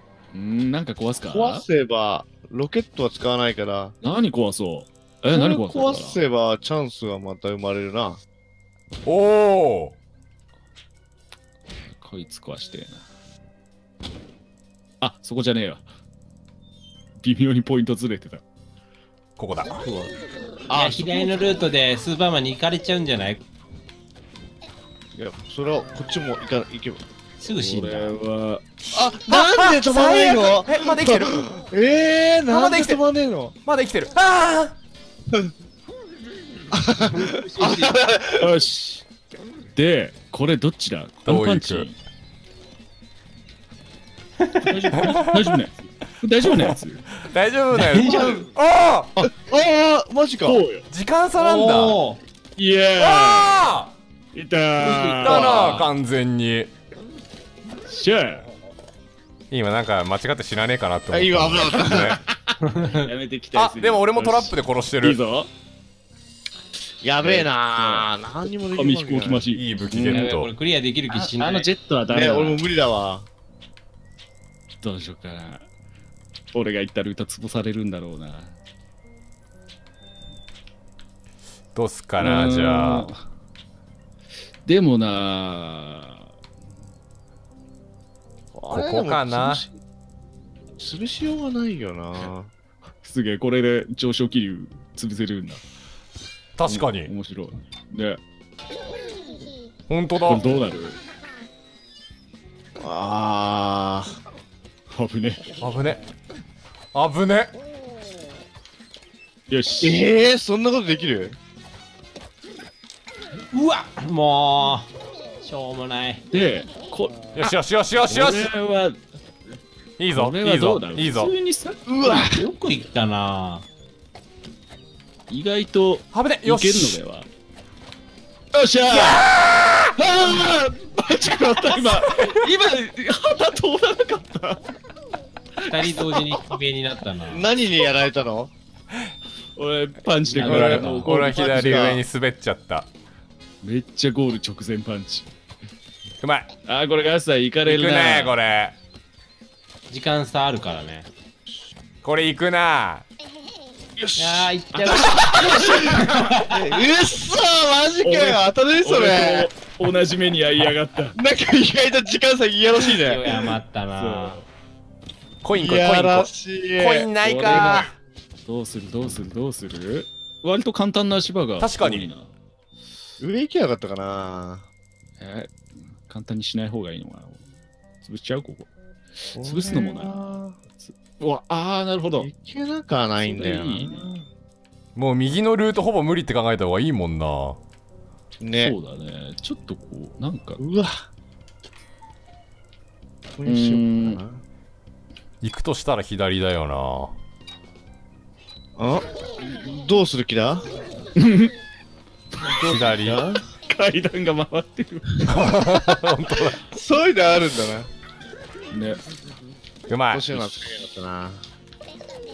んーなんか壊すか？壊せば、ロケットは使わないから。何壊そう？え、何壊す壊せばチャンスがまた生まれるな。おおこいつ壊して。あ、そこじゃねえわ。微妙にポイントずれてた。ここだ。いや左のルートでスーパーマンに行かれちゃうんじゃない？いや、それはこっちも行か行けば。すぐ死んだ。これは、あ、なんで止まんないの？えまだ生きてる？えー、なんでまだ生きてる止まんねえの？まだ生きてる。あ よし。で、これどっちだ？あのパンチ。大丈夫大丈夫なやつ 大丈夫なやつ。ー大丈夫。だよ大丈夫おおああ、マジか。時間差なんだ。イエーあイいたあー。いたな完全に。しゃ今なんか間違って死なねえかなって思った。あ今危なかった。ね。やめてきたあでも俺もトラップで殺してる。いいぞ。やべえなー。何にもでき紙ない。飛行機マシン。いい武器ゲット。これクリアできる気しない。あのジェットはダメね、だ。俺も無理だわ。どうしようかな。俺が行ったルート潰されるんだろうな。どうすっかなじゃあ。でもなここかな？潰しようがないよな。すげえ、これで上昇気流潰せるんだ。確かに面白い。で、本当だどうなる？あ危ね。危ね危ね。よし。ええー、そんなことできる？うわもうしょうもない。で、こよしよしよしよし。よしこれはいいぞこれいぞはいどうだろう？いいぞ。普通にさ、うわ。よくいったな。意外と危ねいけるよしのでは。よっしゃー。あーちょっと待った、今、今、旗通らなかった。二人同時に奇麗になったな。何にやられたの？俺、パンチでこれ、殴られた。俺は左上に滑っちゃった。めっちゃゴール直前パンチ。うまいあー、これガスさん行かれいくるな。ねこれ。時間差あるからね。これいくな。いやーいっちゃううっそマジかよ。当たるそれ同じ目に遭いやがった。なんか意外と時間差いやらしいね。余ったなコインいコインコイン。コインないか。どうする？どうする？どうする？割と簡単な芝が確かに。多いな。上行けばよかったかな。えー簡単にしない方がいいのかな？潰しちゃう？ここ。潰すのもなうわ、あー、なるほど。いけなくはないんだよそれいいね。もう右のルートほぼ無理って考えた方がいいもんな。なね。そうだね。ちょっとこう、なんか、うわ。これにしようかな行くとしたら左だよあ？どうする気だ？な左。あ階段が回ってる。そういうのあるんだな。ね。うまい。どうしような。ってなかっ